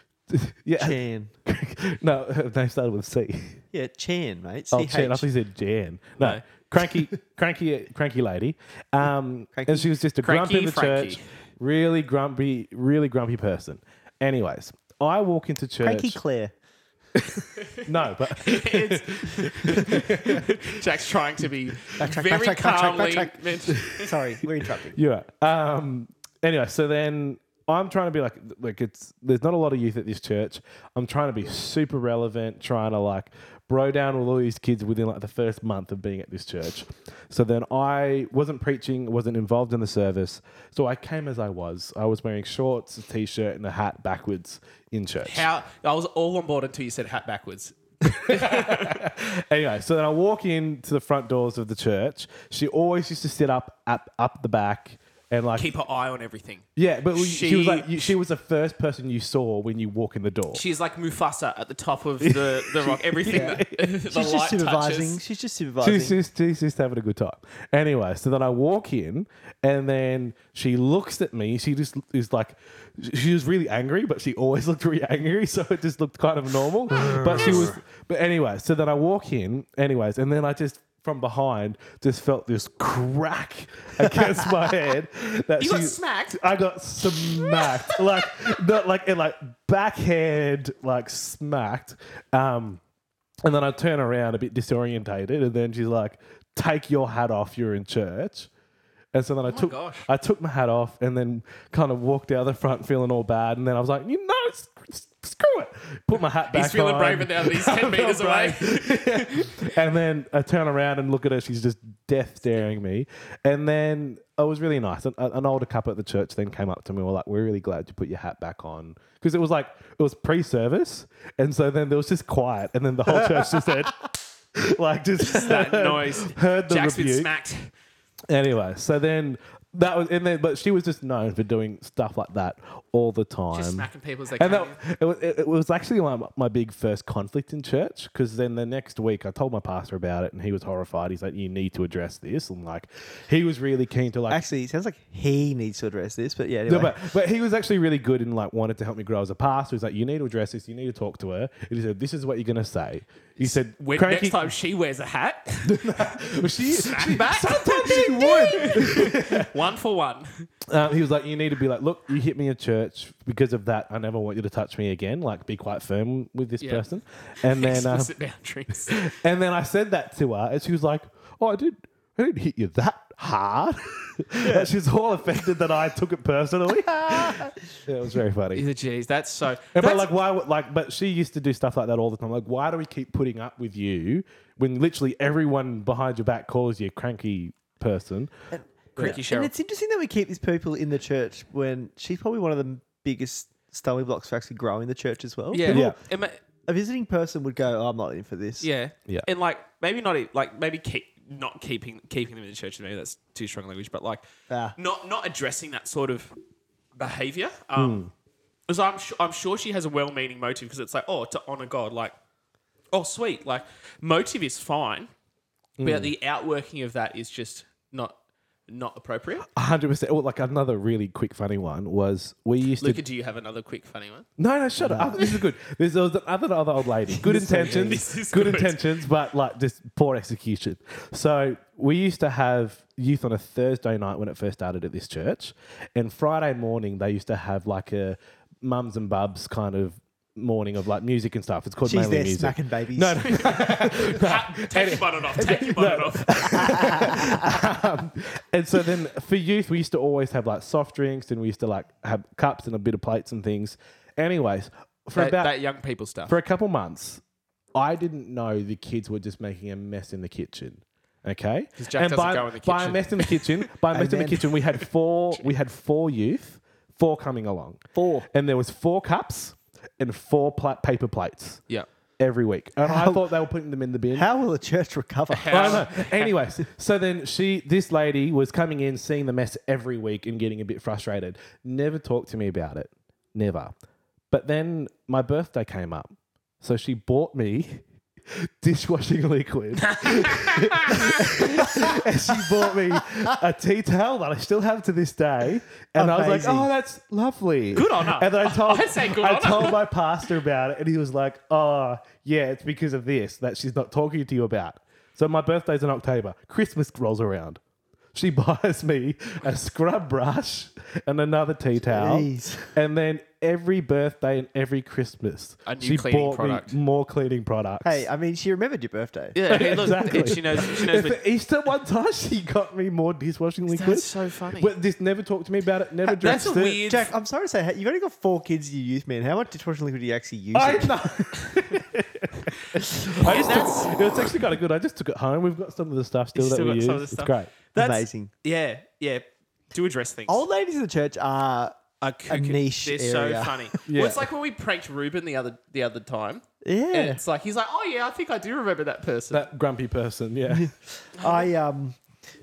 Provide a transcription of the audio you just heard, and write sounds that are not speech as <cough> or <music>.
Frankie <laughs> Yeah, Chan. <laughs> no, her name started with C. Yeah, Chan, mate. Oh, Chan. I CH. thought you said Jan. No, No. cranky, cranky, cranky lady. Um, Cranky. and she was just a Cranky grumpy in the Frankie. church. Really grumpy, really grumpy person. Anyways, I walk into church. Frankie Claire. no, but <laughs> <laughs> Jack's trying to be very backtrack, backtrack, calmly. <laughs> backtrack. Sorry, we're interrupting. You're right. Um, anyway, so then I'm trying to be like, like it's there's not a lot of youth at this church. I'm trying to be super relevant, trying to like bro down with all these kids within like the first month of being at this church. So then I wasn't preaching, wasn't involved in the service. So I came as I was. I was wearing shorts, a t-shirt, and a hat backwards in church. How I was all on board until you said hat backwards. Anyway, so then I walk in to the front doors of the church. She always used to sit up up up the back and like Keep her eye on everything. Yeah, but she, she was She- like you, she was the first person you saw when you walk in the door. She's like Mufasa at the top <laughs> of the, the rock. Everything that <laughs> the <laughs> She's light just supervising. touches. She's just She's supervising. just, she's just having a good time. Anyway, so then I walk in, and then she looks at me. She just is like, she was really angry, but she always looked really angry, so it just looked kind of normal. but she was, but anyway, so then I walk in, anyways, and then I just from behind just felt this crack <laughs> against my head. That You she, got smacked? I <laughs> got smacked, like not like and like backhand, like smacked. Um, and then I turn around a bit disorientated, and then she's like, "Take your hat off. You're in church." And so then I took Oh gosh. I took my hat off, and then kind of walked out the front feeling all bad. And then I was like, "You know, s- s- screw it." Put my hat back. He's feeling on. braver now that <laughs> he's ten meters away. and then I turn around and look at her. She's just death staring me. And then I was really nice. An, an older couple at the church then came up to me. and Were like, "We're really glad you put your hat back on," because it was like it was pre-service, and so then there was just quiet, and then the whole church <laughs> just said, like, just that noise. <laughs> Heard the Jack's been rebuke. smacked. Anyway, so then that was, and then but she was just known for doing stuff like that all the time. Just smacking people as they And came that, it, was, it was actually my, my big first conflict in church because then the next week I told my pastor about it and he was horrified. He's like, "You need to address this," and like he was really keen to like. Actually, it sounds like he needs to address this, but yeah, anyway. no, <laughs> but, but he was actually really good and like wanted to help me grow as a pastor. He's like, "You need to address this. You need to talk to her." And he said, "This is what you're gonna say." He said, When, "Cranky." next time she wears a hat, Well, <laughs> she, she, smack back. sometimes she would. <laughs> one for one. Um, he was like, "You need to be like, look, you hit me in church because of that. I never want you to touch me again. Like, be quite firm with this Yeah. person." <laughs> And then, um, Explicit boundaries. <laughs> and then I said that to her, and she was like, "Oh, I did. I didn't hit you that hard." <laughs> and she's all offended that I took <laughs> it personally. <laughs> yeah, it was very funny. Jeez, that's so. And but that's- like, why? would- Like, but she used to do stuff like that all the time. Like, why do we keep putting up with you when literally everyone behind your back calls you a cranky person? Cricky And Cheryl. it's interesting that we keep these people in the church when she's probably one of the biggest stumbling blocks for actually growing the church as well. Yeah. People- Yeah. Am I- A visiting person would go, oh, I'm not in for this. yeah. Yeah. And like maybe not e- like maybe keep not keeping keeping them in the church. Maybe that's too strong language, but like Ah. not not addressing that sort of behavior. Hmm. Um, because I'm su- I'm sure she has a well-meaning motive because it's like oh to honor God, like oh sweet, like motive is fine, Hmm. but the outworking of that is just not not appropriate. hundred percent. Well, like another really quick funny one was we used Luca, to. do you have another quick funny one? No, no, shut up. This is good. There's there was another another old lady. Good intentions. This is good, good. intentions, but like just poor execution. So we used to have youth on a Thursday night when it first started at this church, and Friday morning they used to have like a mums and bubs kind of morning of like music and stuff. It's called She's mainly there music. smacking babies. No, no, <laughs> Take your bonnet off. Take your bonnet off. um, and so then for youth, we used to always have like soft drinks and we used to like have cups and a bit of plates and things. Anyways, for That, about that young people stuff. for a couple months, I didn't know the kids were just making a mess in the kitchen. Okay, Jack doesn't by, go in the by a kitchen. mess in <laughs> the kitchen, by a mess in the Amen. kitchen, we had four. we had four youth, four coming along, Four. and there was four cups and four pla- paper plates yeah. <laughs> every week. And I How- thought they were putting them in the bin. How will the church recover? I know. Anyways, so then she, this lady, was coming in, seeing the mess every week, and getting a bit frustrated. Never talked to me about it, never. But then my birthday came up, so she bought me <laughs> dishwashing liquid. <laughs> and she bought me a tea towel that I still have to this day. And I was Amazing. like, oh, that's lovely. Good on her. <laughs> And then I told, I'd say good I on her. told my pastor about it, and he was like, oh, yeah, it's because of this that she's not talking to you about. So my birthday's in October. Christmas rolls around. She <laughs> buys me a scrub brush and another tea towel. Jeez. And then every birthday and every Christmas, A new she cleaning bought product. me more cleaning products. Hey, I mean, she remembered your birthday. Yeah, it look, Exactly. it- she knows. She knows. If what- at Easter one time, she got me more dishwashing liquid. so funny. But this never talked to me about it. Never That's dressed a it. weird. Jack, I'm sorry to say, you've only got four kids in your youth, man. How much dishwashing liquid do you actually <laughs> use? I it? know. I just took, it's actually kind of good. I just took it home. We've got some of the stuff still He's that still we got <laughs> use. some of the it's stuff. great. That's Amazing. Yeah, yeah. Do address things. Old ladies in the church are. a, cuckoo. niche They're area. so <laughs> funny. Well, it's like when we pranked Ruben the other the other time. And Yeah. it's like he's like, oh yeah, I think I do remember that person. That grumpy person. <laughs> Yeah. I um